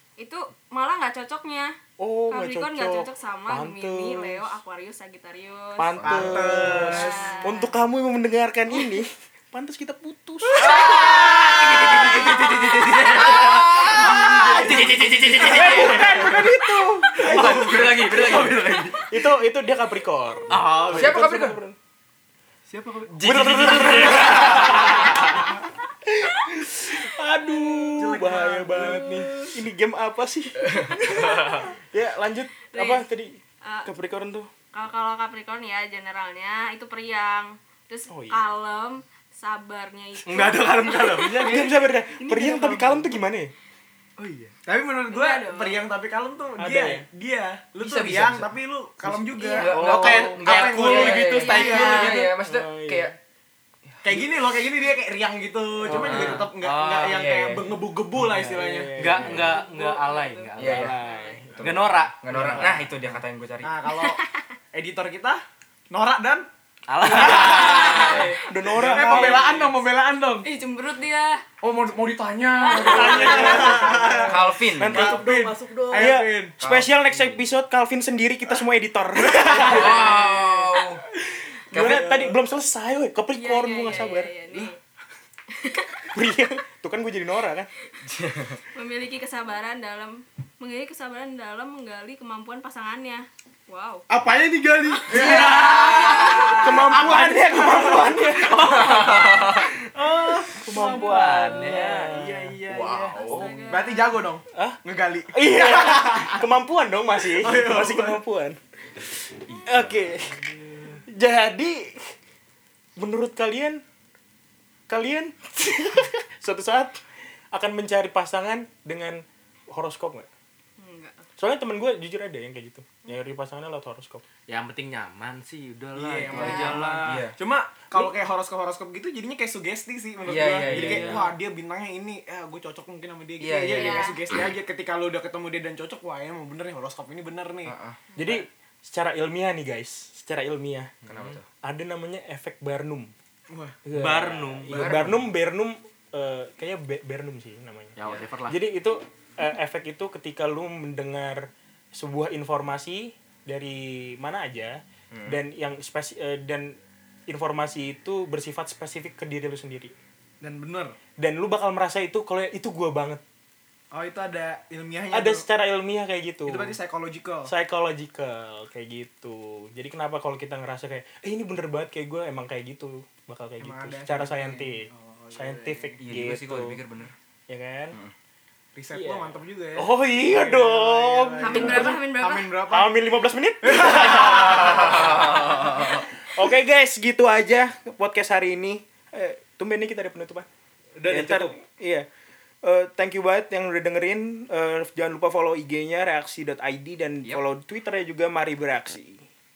Itu malah nggak cocoknya. Oh, nggak Capricorn nggak cocok. cocok sama Gemini, Pantes. Leo, Aquarius, Sagittarius. Ah, Pantes. Pantes. Untuk kamu yang mendengarkan ini, pantes kita putus. Bukan, beda lagi, beda lagi. itu itu dia Capricorn. ah Siapa Capricorn? siapa kau Aduh, bahaya banget nih. Ini game apa sih? ya, lanjut. Apa Please. tadi? Eh, Capricorn tuh. kalau kalau Capricorn ya generalnya itu periang. Terus Oh, iya. kalem, sabarnya itu. nggak ada kalem kalem Diam sabar dah. Periang tapi kalem tuh gimana ya? oh iya Tapi menurut gue Enggak dong. periang tapi kalem tuh Ada dia ya? dia. Lu Bisa, tuh bisa, riang bisa. Oh, tapi lu kalem juga. Iya. Lo kayak apa yang cool gue- gitu, iya, style iya, cool iya. gitu. Ya, maksudnya Oh, iya. kayak Kayak gini loh, kayak gini dia kayak riang gitu. Cuma juga tetap enggak Ah, enggak yang iya, kayak iya. ngebu-gebu lah istilahnya. nggak nggak nggak alay nggak Iya, alay iya. nggak norak Nggak norak. Nah, itu dia kata yang gue cari. Nah, kalau editor kita norak dan alay Udah norak. eh pembelaan dong, pembelaan dong. Ih, cemberut dia. Oh mau mau ditanya. Calvin. Nanti Calvin. Masuk dong. Iya, Ayo, Vin. spesial next episode Calvin sendiri kita semua editor. Wow. Gimana tadi belum selesai, weh. Iya, Capricorn iya, gue gak iya, sabar. iya, iya, nih. Periang. Tuh kan gue jadi norak kan. Memiliki kesabaran dalam memiliki kesabaran dalam menggali kemampuan pasangannya. Wow. Apanya digali? Ah, Kemampuannya, kemampuannya. Kemampuannya. Iya iya. Wow. Astaga. Berarti jago dong. Hah? Ngegali. Iya. Kemampuan dong masih. Masih kemampuan. Oke. Jadi menurut kalian kalian suatu saat akan mencari pasangan dengan horoskop nggak? Enggak. Soalnya temen gue jujur ada yang kayak gitu. Nyari pasangannya lewat horoskop. yang penting nyaman sih udah lah Iya, yang itu penting aja lah Iya. Cuma kalau kayak horoskop-horoskop gitu jadinya kayak sugesti sih menurut Iya, gua. iya, Jadi iya, kayak iya. wah dia bintangnya ini, eh gue cocok mungkin sama dia gitu. Iya, Iya, iya, iya, kayak iya. sugesti aja ketika lu udah ketemu dia dan cocok, wah emang bener nih horoskop ini bener nih. Ah, ah. Jadi secara ilmiah nih guys, secara ilmiah Kenapa tuh? ada namanya efek Barnum. Wah. Iya. Barnum. Iya, Barnum, Barnum, eh, kayaknya Be- Barnum sih namanya. ya whatever lah Jadi itu eh, efek itu ketika lu mendengar sebuah informasi dari mana aja Hmm. dan yang spesi eh, dan informasi itu bersifat spesifik ke diri lu sendiri. Dan bener. Dan lu bakal merasa itu kalau itu gua banget. Oh itu ada ilmiahnya. Ada tuh. secara ilmiah kayak gitu. Iya, itu berarti psychological. psychological kayak gitu. Jadi kenapa kalau kita ngerasa kayak eh ini bener banget kayak gue emang kayak gitu, bakal kayak Emang gitu ada secara efeknya. scientific. Oh, iya, scientific Iya juga sih gitu. gue pikir bener. ya kan? Hmm. Riset Iya. lo mantap juga ya. Oh iya dong. iya. Hamin berapa? Hamin berapa? Amin berapa? Amin 15 menit. Oke guys, gitu aja podcast hari ini. Eh, tumben nih kita ada penutupan. Udah Ya, nih, ntar- cukup. Iya. Eh, thank you banget yang udah dengerin. Eh, jangan lupa follow IG-nya reaksi.id dan Yep. follow Twitter-nya juga Mari Bereaksi.